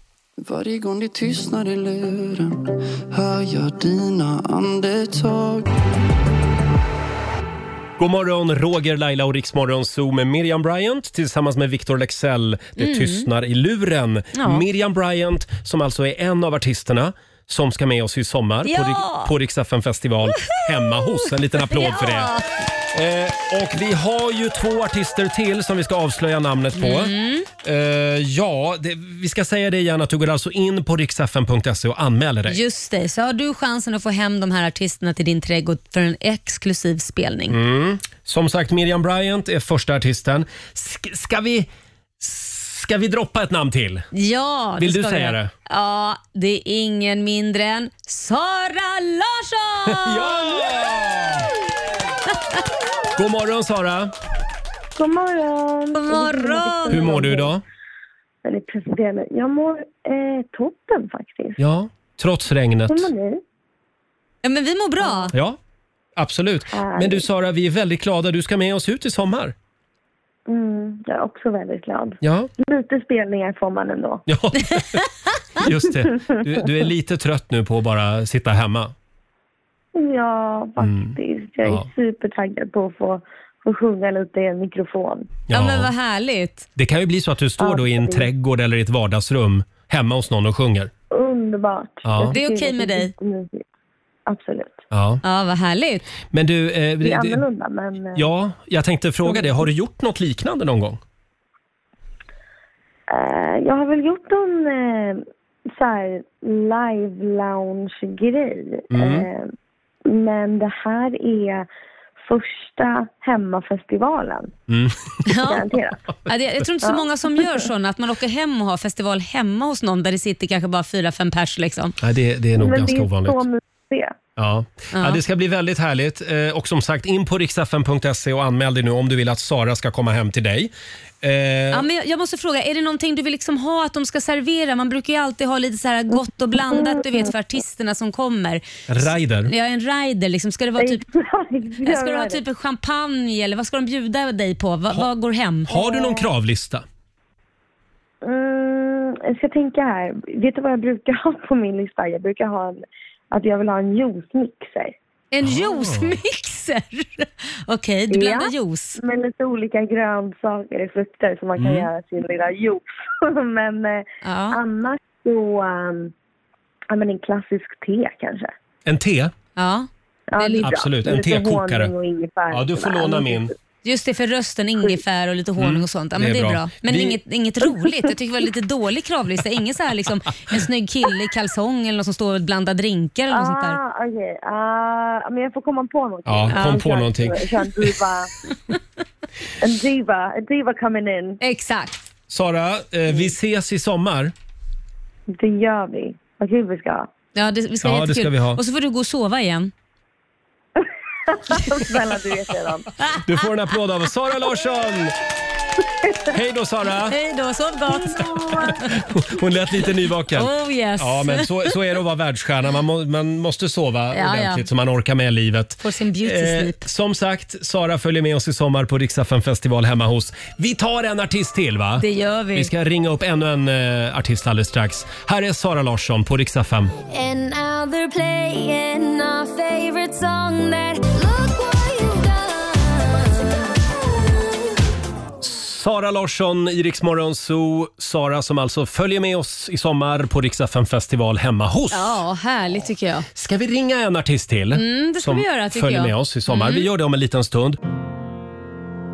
Varje gång det tystnar i luren hör jag dina andetag God morgon, Roger, Laila och Riksmorgon Zoo med Miriam Bryant tillsammans med Victor Lexell. Det Mm. tystnar i luren. Ja. Miriam Bryant som alltså är en av artisterna som ska med oss i sommar Ja! på, Rik- på Riksdagen festival hemma hos. En liten applåd för det. Ja. Eh, och vi har ju två artister till som vi ska avslöja namnet på. Mm. Eh, ja, det, vi ska säga det igen att du går alltså in på riksfn.se och anmäler dig. Just det, så har du chansen att få hem de här artisterna till din trädgård för en exklusiv spelning. Mm. Som sagt, Miriam Bryant är första artisten. Sk- ska, vi, ska vi droppa ett namn till? Ja, Vill det du ska vi säga göra. det? Ja, det är ingen mindre än Sara Larsson! God morgon Sara! God morgon! God morgon! Hur mår du idag? Väldigt presenterande. Jag mår eh, toppen faktiskt. Mm, Ja, trots regnet. Hur mår ni? Ja, men vi mår bra. Ja, absolut. Men du Sara, vi är väldigt glada. Du ska med oss ut i sommar. Mm, jag är också väldigt glad. Ja, Lite spelningar får man ändå. ja. just det. Du, du är lite trött nu på att bara sitta hemma. Ja, faktiskt. Jag är Mm. Ja. supertaggad på att få, få sjunga lite i en mikrofon. Ja. Ja, men vad härligt. Det kan ju bli så att du står då i en trädgård eller i ett vardagsrum hemma hos någon och sjunger. Underbart. Ja. Jag Det är tycker okej med det är dig? jättemysigt. Absolut. Ja. Ja, vad härligt. Men du, eh, Det är det- annorlunda, men... eh, ja, jag tänkte fråga dig, har du gjort något liknande någon gång? Eh, jag har väl gjort någon eh, så här live lounge-grej. Mm. Eh, men det här är första hemmafestivalen. Mm. Garanterat. Ja, det, jag tror inte så Ja. många som gör sådana, att man åker hem och har festival hemma hos någon där det sitter kanske bara fyra, fem pers. Liksom. Nej, det, det är nog Men det ganska är så ovanligt. Så mysigt det är. Ja. Ja. Ja. det ska bli väldigt härligt. Eh, Och som sagt, in på riksfn.se och anmäl dig nu om du vill att Sara ska komma hem till dig. Eh, Ja, men jag, jag måste fråga, är det någonting du vill liksom ha att de ska servera? Man brukar ju alltid ha lite så här gott och blandat du vet, för artisterna som kommer. Rider. Ja, en rider. Liksom. Ska det vara typ, ska det vara typ en champagne eller vad ska de bjuda dig på? Va, vad går hem? Har du någon kravlista? Mm, jag ska tänka här. Vet du vad jag brukar ha på min lista? Jag brukar ha en, att jag vill ha en juicemixer. En juicemixer? Okej, du blandar juice. Med lite olika grönsaker och frukter som man kan Mm. göra sin lilla juice. men eh, annars så... ehm, ja, men en klassisk te kanske. En te? Ja. Ja, det är bra. Absolut, en Lite tekokare. honung och ingefära Ja, du får och sådär. låna min. Just det, för rösten, ingefära och lite honung Mm, och sånt. Ja, det men är det är bra. bra. Men Vi- inget, inget roligt. Jag tycker det var lite dålig kravlista. Ingen så här liksom en snygg kille i kalsong eller någon som står och blandar drinkar eller något sånt där. Ah, okej. Ah, men jag får komma på någonting. Ja, kom på kör- någonting. Kör en diva. en diva. En diva coming in. Exakt. Sara, eh, vi ses i sommar. Det gör vi. Vad kul vi ska ha. Ja, det, vi ska Ja, ha det jättekul. ska vi ha. Och så får du gå och sova igen. Snälla, du vet redan. Du får en applåd av Sara Larsson! Hej då Sara! Hej då, sov gott. Hon lät lite nyvaken. Oh, yes. Ja, men så, så är det att vara världsstjärna. Man, må, man måste sova Ja, ja. ordentligt så man orkar med livet. Eh, Får sin beauty sleep. som sagt, Sara följer med oss i sommar på Riksaffen festival hemma hos. Vi tar en artist till va? Det gör vi. Vi ska ringa upp ännu en eh, artist alldeles strax. Här är Sara Larsson på Riksaffen. And now they're playing our favorite song that Look what you done. Sara Larsson i Rix Morgon Zoo. Sara som alltså följer med oss i sommar på Riksaffen festival hemma hos. Ja, härligt tycker jag. Ska vi ringa en artist till? Mm, det ska som vi göra, tycker följer jag. med oss i sommar. Mm. Vi gör det om en liten stund.